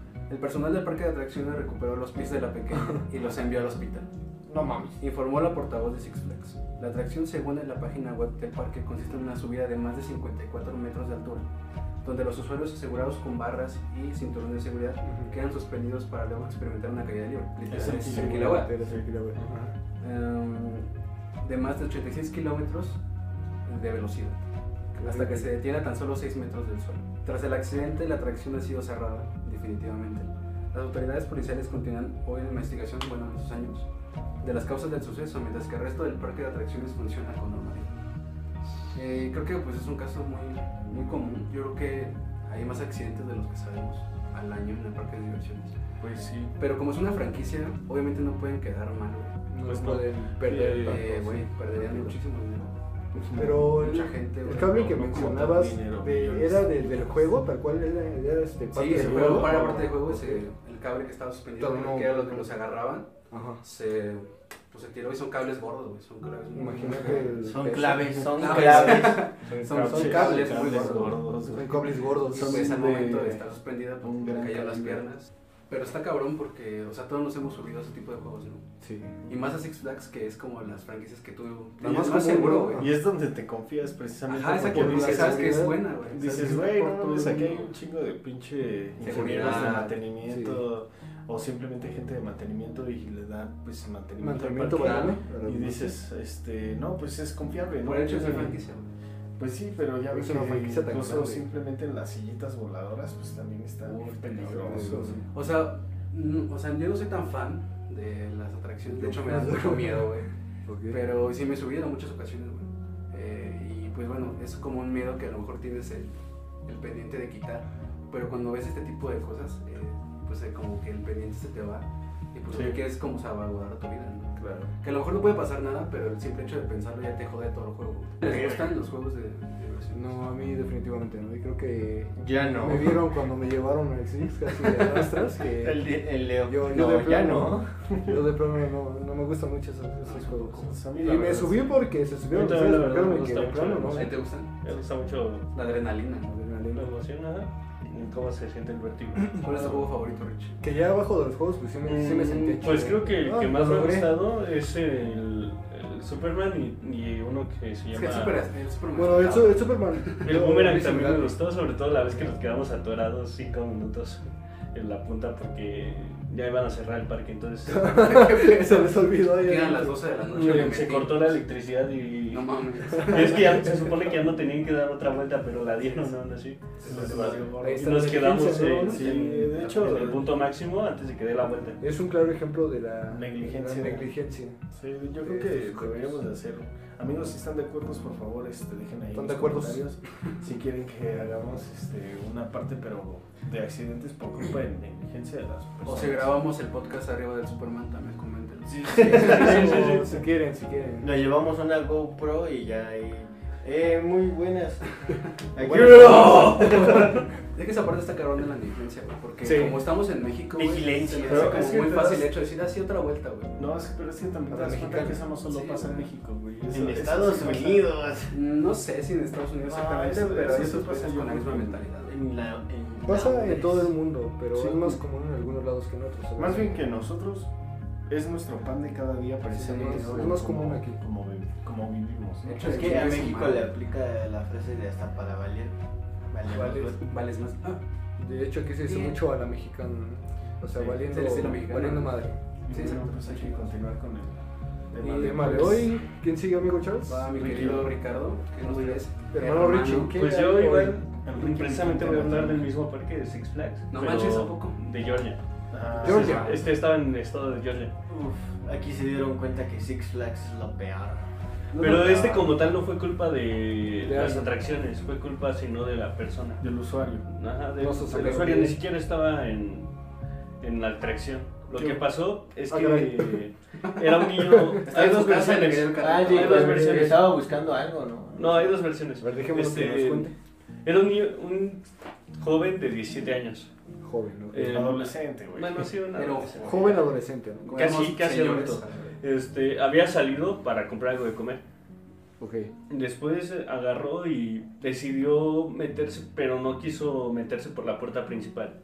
El personal del parque de atracciones recuperó los pies de la pequeña y los envió al hospital. No mames. informó la portavoz de Six Flags. La atracción, según en la página web del parque, consiste en una subida de más de 54 metros de altura, donde los usuarios asegurados con barras y cinturón de seguridad quedan suspendidos para luego experimentar una caída libre. Es Literal, el es que el yo que la wea. Eres el que la wea. Em, de más de 86 kilómetros de velocidad, hasta que se detiene a tan solo 6 metros del suelo. Tras el accidente, la atracción ha sido cerrada, definitivamente. Las autoridades policiales continúan hoy la investigación, bueno, en esos años, de las causas del suceso, mientras que el resto del parque de atracciones funciona con normalidad. Eh, creo que pues, es un caso muy, muy común. Yo creo que hay más accidentes de los que sabemos al año en el parque de diversiones. Pues sí. Pero como es una franquicia, obviamente no pueden quedar mal. güey. No Pues no. pueden perder Eh, tanto, Eh, sí. güey, perderían Pero- muchísimo dinero. Pero el, Mucha gente, el güey. cable que No, no como mencionabas tanto dinero, de- millones. era de- del juego, tal cual era, era este parte Sí, del se juego, para Ok. parte del juego, ese- el cable que estaba suspendido, Tornó. que era lo que los agarraban, Ajá. se, pues, se tiró y son cables gordos, güey. Son cables muy Imagínate el Son peso. claves, son Claves. claves. Son, son Sí, cables, son muy cables gordos. gordos. Son cables gordos. Y pues al de- momento de estar suspendida, pues un le gran caían las calibre. piernas. Pero está cabrón porque, o sea, todos nos hemos subido a ese tipo de juegos, ¿no? Sí. Y más a Six Flags, que es como las franquicias que tú... Nada más es más como seguro, uno. güey. Y es donde te confías precisamente. Ajá, esa que porque tú dices, sabes que es seguridad. buena, güey. Dices, güey, no mames, aquí hay un chingo de pinche ingenieros de Seguridad. mantenimiento o simplemente gente de mantenimiento y le da pues mantenimiento. al Mantenimiento parque. variable. Y dices, este, no, pues es confiable, ¿no? Por el hecho es Pues, una franquicia, güey. Pues sí, pero ya Es ves que una franquicia tan incluso grande. simplemente en las sillitas voladoras pues también está Uy, muy peligroso, peligroso. sí. O sea, mm, o sea, yo no soy tan fan de las atracciones. De hecho, me da mucho miedo, güey. Pero sí me he subido en muchas ocasiones, güey. Eh, y pues bueno, es como un miedo que a lo mejor tienes el, el pendiente de quitar. Pero cuando ves este tipo de cosas, eh, pues eh, como que el pendiente se te va. Y pues lo Sí. que quieres es como salvaguardar tu vida, ¿no? Claro. Que a lo mejor no puede pasar nada, pero el simple hecho de pensarlo ya te jode todo el juego. güey. ¿Les gustan los juegos de, de diversión? No, a mí definitivamente no. Y creo que Ya no. me vieron cuando me llevaron al Six casi de arrastras que El, de- el Leo. Yo, yo de no, ya plano. no. yo de plano no, no me gustan mucho esos, esos juegos. Pues, a mí Y la me verdad subí es que- porque se A subió mí también, la ustedes, verdad, pero me me gusta quedé mucho plano, la ¿no? música. ¿A ti te gustan? Me gusta mucho La adrenalina. ¿no? la Adrenalina. emoción, ajá, y cómo se siente el vértigo. ¿Cuál es tu juego favorito, Rich? Que ya abajo de los juegos, pues sí me, sí me senté Mm, Pues chido. creo que el Ah, que más me ha logré. gustado es el, el Superman y, y uno que se Es que llama... el Super, el Super Bueno, el, su- el Superman. El yo- boomerang yo- también me gustó, sobre todo la vez que nos quedamos atorados 5 minutos en la punta porque ya iban a cerrar el parque, entonces Se les olvidó ahí. Que eran las 12 de la noche. me eh, se metí. cortó la electricidad y... No mames. Es que ya se supone que ya no tenían que dar otra vuelta, pero la dieron aún así. Los valió gorro. Ahí Y está nos la quedamos emergencia, en, ¿no? Sí, en- de hecho, en el punto máximo antes de que dé la vuelta. Es un claro ejemplo de la Negligencia. de la negligencia. Sí, yo creo de que estos juegos. deberíamos de hacerlo. Amigos, si están de acuerdo, por favor, este, dejen ahí ¿Están en de los acuerdo? comentarios si quieren que hagamos este, una parte, pero de accidentes por culpa de negligencia de las personas. O si grabamos el podcast arriba del Superman, también coméntenlo. Sí, sí, sí. sí, sí, sí. O Si quieren, si quieren. Nos llevamos una GoPro y ya ahí. Eh, muy buenas. Aquí- Bueno, es que esa parte está cabrón de la negligencia, güey. Porque Sí. como estamos en México, güey, Negligencia. se me Pero hace como es que muy te fácil das- hecho decir así otra vuelta, güey. No, es que, pero es que también te Para das cuenta mexicanos. que eso no solo Sí, pasa en güey. México, güey. Eso- En eso Estados sí pasa. Unidos. No sé si en Estados Unidos No, exactamente, eso- pero eso hay esos pasa países yo con la creo misma que- mentalidad. güey. En la, en Pasa Londres. en todo el mundo, pero Sí. es más común en algunos lados que en otros. Más bien que nosotros es nuestro pan de cada día, precisamente. es- ¿no? es más Como- común aquí. Como, vi- como vivimos. ¿no? De hecho, Es que a Chingue su México madre. le aplica la frase de hasta para valer. Vale, pues, vale. Vales, vales más. Ah, De hecho, aquí se dice Bien. mucho a la mexicana, ¿no? O sea, Sí, valiendo, sí, sí, la mexicana. valiendo madre. Y Sí, bueno, exacto. pues hay que continuar con el tema Y- El de pues, tema de Pues, hoy, ¿quién sigue, amigo Charles? va mi Ricky. querido Ricardo, que nos traes. hermano Richie, ¿qué Pues hay yo hoy? igual, Enrique precisamente voy a Quintero. hablar del mismo parque de Six Flags. No pero manches, ¿a poco? De Georgia. Ah, Georgia. Este- Este estaba en el estado de Georgia. Uf, aquí se dieron cuenta que Six Flags es lo peor. No, Pero no, Pues, este como tal no fue culpa de De las alguien. atracciones, fue culpa sino de la persona. Del usuario. Ajá, de, No del sucedió. usuario, ni siquiera estaba en, en la atracción. Lo Yo- que pasó es Ah, que caray. era un niño... Está Hay en dos su casa, le quería versiones. el carrito. hay dos pero versiones. Estaba buscando algo, ¿no? No, hay dos versiones. A ver, dejemos este, que nos cuente. Era un, niño, un joven de 17 años. Joven, ¿no? Eh, Adolescente, güey. Bueno, sí, un Pero adolescente. Joven adolescente, ¿no? como casi- vemos casi señores, adulto. Este, había salido para comprar algo de comer. Ok. Después agarró y decidió meterse, pero no quiso meterse por la puerta principal.